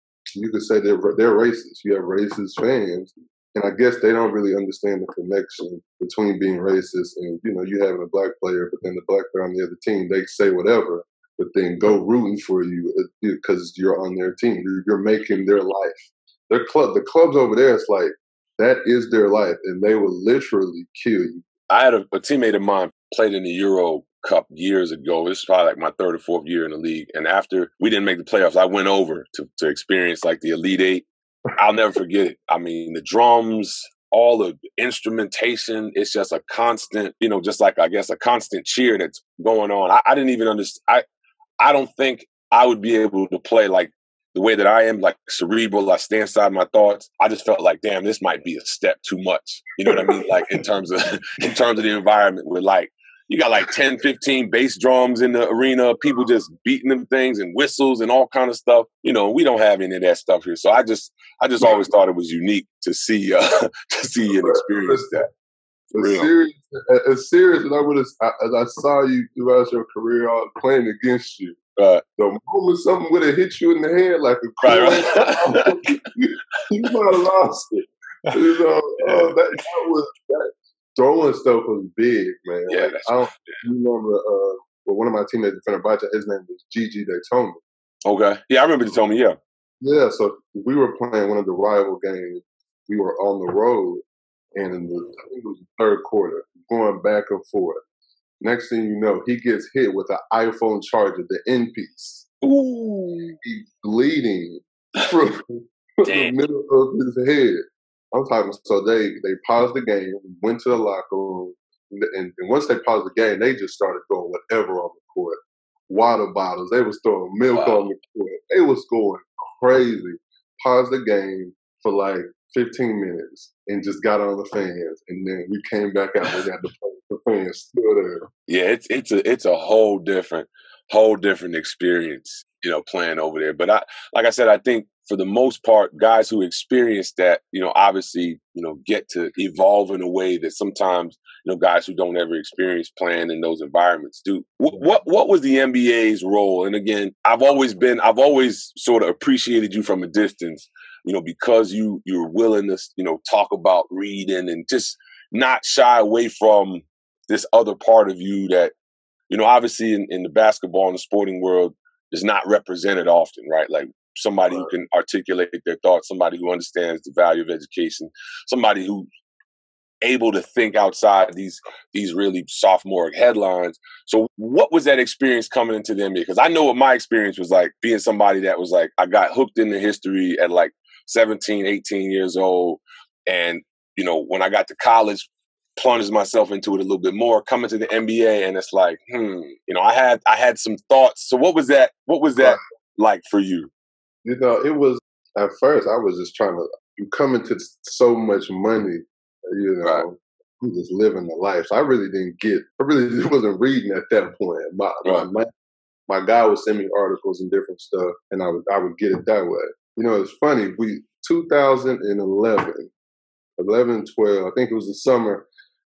you could say they're they're racist. You have racist fans, and I guess they don't really understand the connection between being racist and you know you having a black player, but then the black player on the other team they say whatever, but then go rooting for you uh, uh, because you're on their team. You're, you're making their life. Their club, the clubs over there, it's like that is their life, and they will literally kill you. I had a, a teammate of mine played in the Euro Cup years ago. This is probably like my third or fourth year in the league. And after we didn't make the playoffs, I went over to, to experience like the Elite Eight. I'll never forget it. I mean, the drums, all the instrumentation, it's just a constant, you know, just like I guess a constant cheer that's going on. I, I didn't even understand. I, I don't think I would be able to play like the way that I am, like cerebral, I stay inside my thoughts. I just felt like, damn, this might be a step too much. You know what I mean? Like in terms of in terms of the environment with like you got like 10, 15 bass drums in the arena, people just beating them things and whistles and all kind of stuff. You know, we don't have any of that stuff here. So I just I just always thought it was unique to see uh to see and experience that. As serious, as serious as I would as I saw you throughout your career, playing against you. Uh, the moment something would have hit you in the head like a coin, right, right. you might have lost it. You know, uh, that, that was that throwing stuff was big, man. Yeah, like, I don't yeah. you remember uh well, one of my teammates in Fenerbahce, his name was Gigi Datome. Okay. Yeah, I remember Datome, yeah. Yeah, so we were playing one of the rival games. We were on the road and in the I think it was the third quarter, going back and forth. Next thing you know, he gets hit with an iPhone charger, the end piece. Ooh. He's bleeding from the middle of his head. I'm talking. So they they paused the game, went to the locker room, and, and once they paused the game, they just started throwing whatever on the court. Water bottles. They was throwing milk wow. on the court. They was going crazy. Paused the game for like 15 minutes and just got on the fans, and then we came back out. We got the, the fans still there. Yeah, it's it's a it's a whole different whole different experience, you know, playing over there. But I, like I said, I think for the most part, guys who experience that, you know, obviously, you know, get to evolve in a way that sometimes, you know, guys who don't ever experience playing in those environments do. What what, what was the NBA's role? And again, I've always been, I've always sort of appreciated you from a distance, you know, because you you're willing to, you know, talk about reading and just not shy away from this other part of you that, you know, obviously in, in the basketball and the sporting world is not represented often, right? Like somebody who can articulate their thoughts, somebody who understands the value of education, somebody who able to think outside these these really sophomore headlines. So what was that experience coming into them? Because I know what my experience was like being somebody that was like I got hooked into history at like 17, 18 years old. And, you know, when I got to college, plunged myself into it a little bit more, coming to the NBA and it's like, hmm, you know, I had I had some thoughts. So what was that what was that like for you? You know, it was at first I was just trying to you come into so much money, you know, right. you just living the life. So I really didn't get I really wasn't reading at that point. My right. my, my guy would send me articles and different stuff and I would I would get it that way. You know, it's funny, we 2011, 11, 12, I think it was the summer,